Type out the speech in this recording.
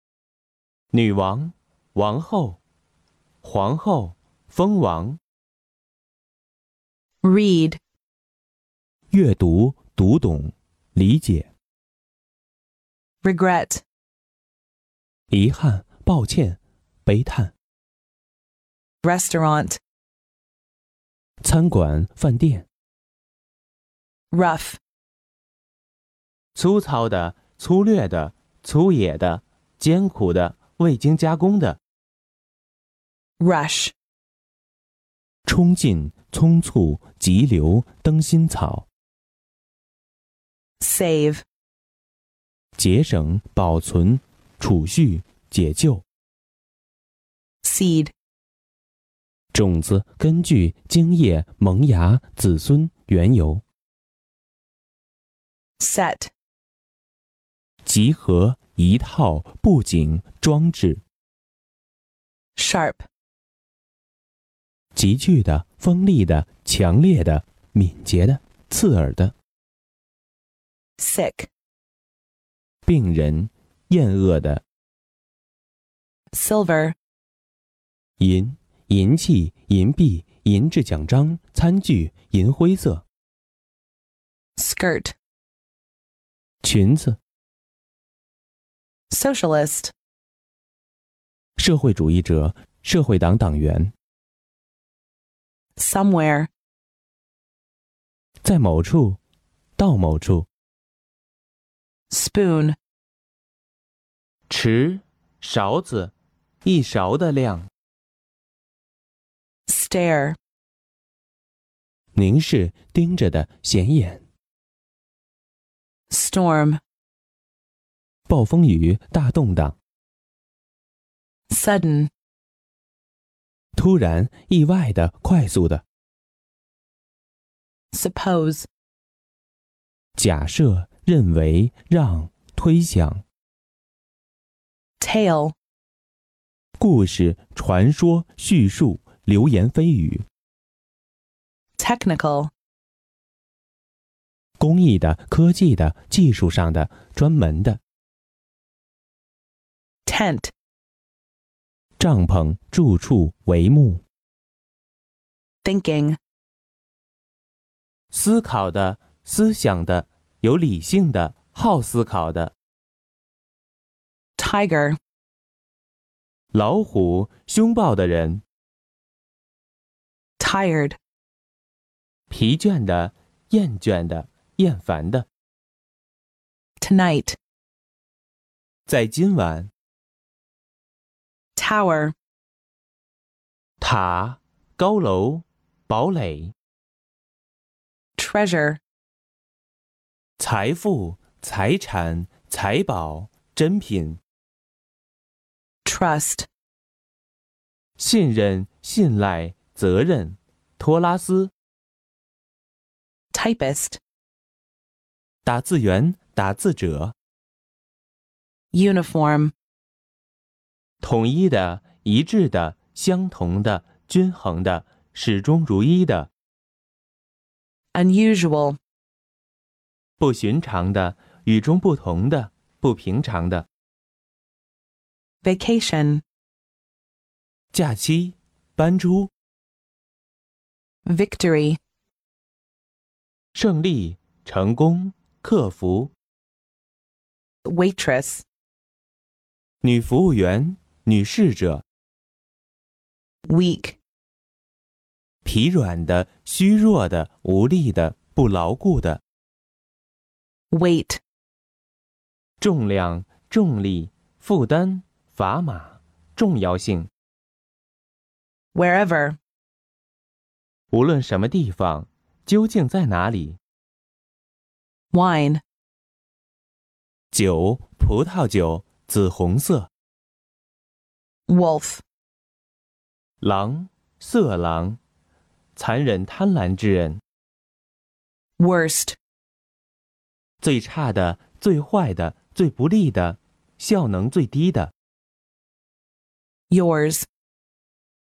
女王、王后、皇后、蜂王。 read, 阅读、读懂、理解、 regret, 遗憾、抱歉、悲叹、 restaurant, 餐馆、饭店、 rough, 粗糙的、粗略的、粗野的、艰苦的、未经加工的、 rush, 冲进、匆促、急流、灯芯草、 save, 节省、保存、储蓄、解救、 seed, 种子、根据、茎叶、萌芽、子孙、缘由、 set, 集合、一套、布景、装置。 sharp, 急剧的、锋利的、强烈的、敏捷的、刺耳的。 sick, 病人，厌恶的， silver, 银、银器、银币、银质奖章、餐具、银灰色、 skirt, 裙子。 socialist, 社会主义者，社会党党员， somewhere, 在某处，到某处。 spoon, 匙、勺子，一勺的量。 stare, 凝视，盯着的，显眼。 storm, 暴风雨，大动荡。 sudden, 突然，意外的，快速的。 suppose, 假设、认为、让、推想、 tale, 故事、传说、叙述、流言蜚语、 technical, 工艺的、科技的、技术上的、专门的、 tent, 帐篷、住处、帷幕、 thinking, 思考的、思想的、有理性的、好思考的、 tiger, 老虎、凶暴的人、 tired, 疲倦的、厌倦的、厌烦的， tonight, 在今晚 tower, 塔、高楼、堡垒、 treasure, 财富、财产、财宝、珍品。 trust, 信任、信赖、责任。托拉斯， typist, 打字员、打字者， uniform, 统一的、一致的、相同的、均衡的、始终如一的、 unusual, 不寻常的、与众不同的、不平常的。 vacation, 假期、搬出、 victory, 胜利、成功、克服。 waitress, 女服务员、女侍者， weak, 疲软的、虚弱的、无力的、不牢固的。 weight, 重量、重力、负担、砝码、重要性， wherever, 无论什么地方，究竟在哪里？ wine, 酒，葡萄酒，紫红色， wolf, 狼，色狼，残忍贪婪之人， worst, 最差的、最坏的、最不利的，效能最低的， yours,